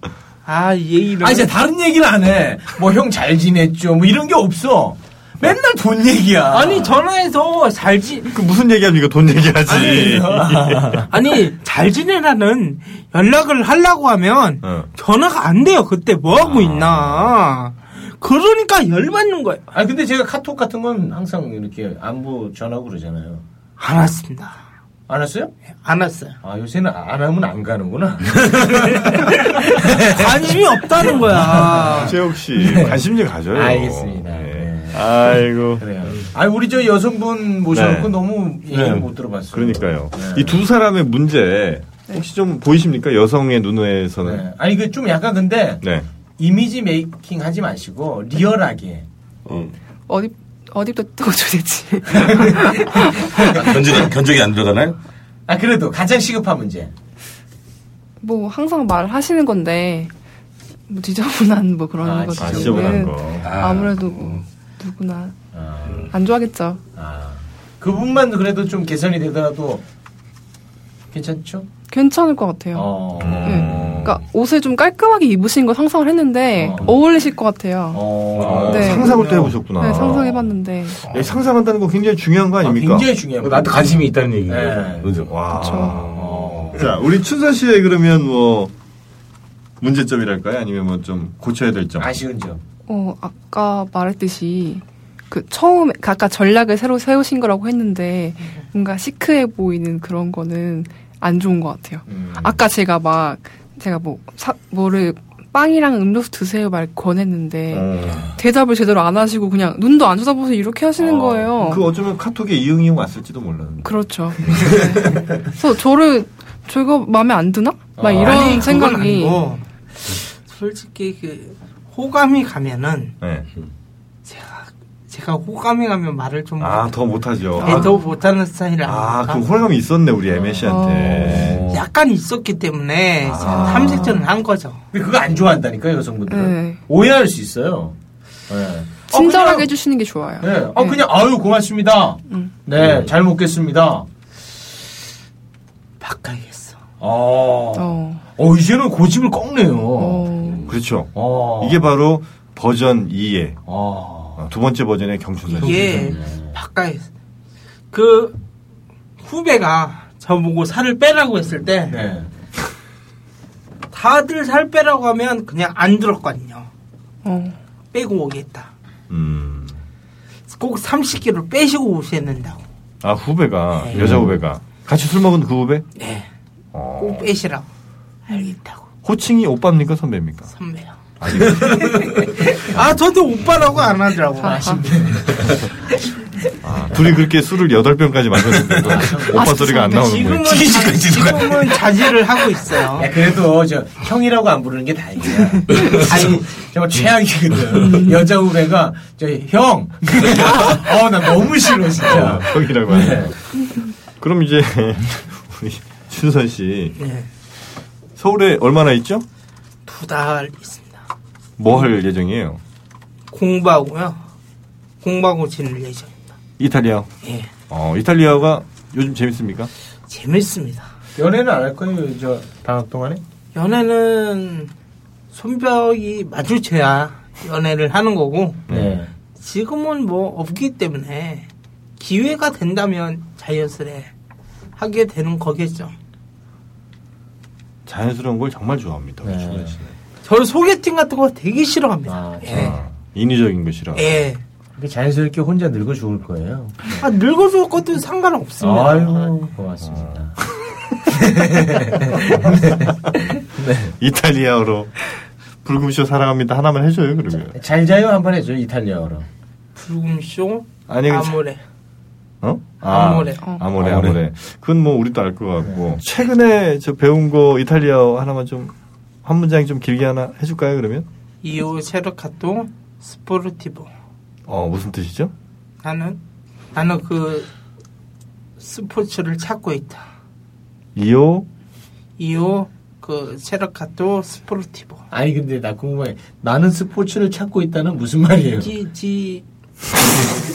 아 얘기를 아니, 이제 다른 얘기를 안 해. 뭐, 형 잘 지냈죠. 뭐, 이런 게 없어. 맨날 돈 얘기야. 아니 전화해서 잘지 그 무슨 얘기합니까? 돈 얘기하지. 아니 잘 지내라는 연락을 하려고 하면 어. 아. 전화가 안 돼요 그때 뭐 하고 있나 그러니까 열 받는 거예요 아니, 근데 제가 카톡 같은 건 항상 이렇게 안부 전하고 그러잖아요. 안 왔습니다 안 왔어요? 안 왔어요 아, 요새는 안 하면 안 가는구나. 네. 관심이 없다는 거야 최욱 씨 관심을 가져요. 네. 알겠습니다. 네. 네. 아이고. 그래요. 아니, 우리 저 여성분 모셔놓고 네. 너무 얘기를 네. 못 들어봤어요. 그러니까요. 네. 이 두 사람의 문제 네. 혹시 좀 보이십니까? 여성의 눈에서는. 네. 아니, 그 좀 약간 근데 네. 이미지 메이킹 하지 마시고 리얼하게. 어디 어디부터 뜨고 조대지? 견적, 견적이 안 들어가나요? 아, 그래도 가장 시급한 문제. 뭐 항상 말하시는 건데 뭐 지저분한 뭐 그런 네. 아, 것 아, 아, 때문에 지저분한 거. 아무래도 뭐 누구나 아. 안 좋아하겠죠. 아, 그분만 그래도 좀 개선이 되더라도 괜찮죠? 괜찮을 것 같아요. 어. 네. 그러니까 옷을 좀 깔끔하게 입으신 걸 상상을 했는데 어. 어. 울리실것 같아요. 어. 네. 상상을 또 어. 해보셨구나. 네, 상상해봤는데 야, 상상한다는 거 굉장히 중요한 거 아, 아닙니까? 굉장히 중요해요. 나한테 관심이 있다는 얘기예요. 네. 그죠? 와. 어. 자, 우리 춘선 씨의 그러면 뭐 문제점이랄까요? 아니면 뭐 좀 고쳐야 될 점? 아쉬운 점. 어 아까 말했듯이 그 처음 아까 전략을 새로 세우신 거라고 했는데 뭔가 시크해 보이는 그런 거는 안 좋은 것 같아요. 음. 아까 제가 막 제가 뭐 사, 뭐를 빵이랑 음료수 드세요 말 권했는데 어. 대답을 제대로 안 하시고 그냥 눈도 안 쳐다보면서 이렇게 하시는 어, 거예요. 그 어쩌면 카톡에 이응이 왔을지도 몰랐는데. 그렇죠. 네. 그래서 저를 저거 마음에 안 드나? 막 아. 이런 아니, 그건 생각이 아니고 솔직히 그 호감이 가면은 네. 제가 호감이 가면 말을 좀 아, 더 못하죠. 예, 더 못하는 스타일이 아, 아니까 그 호감이 있었네, 어. 우리 MSC한테. 약간 있었기 때문에 제가 아. 탐색전을 한 거죠. 근데 그거 안 좋아한다니까요, 여성분들은. 네. 오해할 수 있어요. 네. 친절하게 어, 그냥, 해주시는 게 좋아요. 음. 네. 어, 그냥, 아유, 고맙습니다. 네, 잘 먹겠습니다. 바꿔야겠어. 아. 어, 어. 이제는 고집을 꺾네요. 어. 그렇죠. 어. 이게 바로 버전 2의 아. 어, 두 번째 버전의 그렇죠. 경춘선 씨. 이게 바꿔야겠어. 그 후배가 저보고 살을 빼라고 했을 때 네. 다들 살 빼라고 하면 그냥 안 들었거든요. 어. 빼고 오겠다. 음. 꼭 30kg 빼시고 오시는다고. 아, 후배가, 네. 여자 후배가. 같이 술 먹은 그 후배? 예. 어. 꼭 빼시라고. 알겠다고. 호칭이 오빠입니까, 선배입니까? 선배랑. 아니, 아, 저도 오빠라고 안 하더라고. 아쉽네. 아, 네. 둘이 그렇게 술을 8병까지 마셨는데도 오빠 소리가 안 나오는 아, 지금은, 거예요. 자, 지금은 자제를 하고 있어요. 야, 네, 그래도 저 형이라고 안 부르는 게 다행이야. 아니 정말 최악이거든. 여자 후배가 저 형. 어 나 너무 싫어 진짜. 형이라고 하네요. 그럼 이제 우리 춘선 씨 네. 서울에 얼마나 있죠? 두 달 있습니다. 뭐 할 예정이에요? 공부하고요. 공부하고 지낼 예정입니다. 이탈리아. 예. 어, 이탈리아가 요즘 재밌습니까? 재밌습니다. 연애는 안 할 거예요 저 방학 동안에? 연애는 손벽이 마주쳐야 연애를 하는 거고, 네. 지금은 뭐 없기 때문에 기회가 된다면 자연스레 하게 되는 거겠죠. 자연스러운 걸 정말 좋아합니다. 우리 네. 춘선 씨는. 저는 소개팅 같은 거 되게 싫어합니다. 아, 예. 어, 인위적인 거 싫어. 예. 이렇게 자연스럽게 혼자 늙어 죽을 거예요. 아, 늙어서 것도 상관없습니다. 아유 고맙습니다. 이탈리아어로 불금쇼 사랑합니다 하나만 해줘요 그러면. 네. 잘 자요 한 번 해줘 이탈리아어로. 불금쇼 아니 그 아모레. 어? 아모레. 어. 아모레, 아모레. 아모레. 그건 뭐 우리도 알 것 같고. 최근에 저 배운 거 이탈리아어 하나만 좀 한 문장 좀 길게 하나 해줄까요 그러면? 이오 체르카토 스포르티보. 어 무슨 뜻이죠? 나는 나는 그 스포츠를 찾고 있다. 이오 이오 그 체르카토 스포르티보. 아니 근데 나 궁금해. 나는 스포츠를 찾고 있다는 무슨 말이에요? 지지.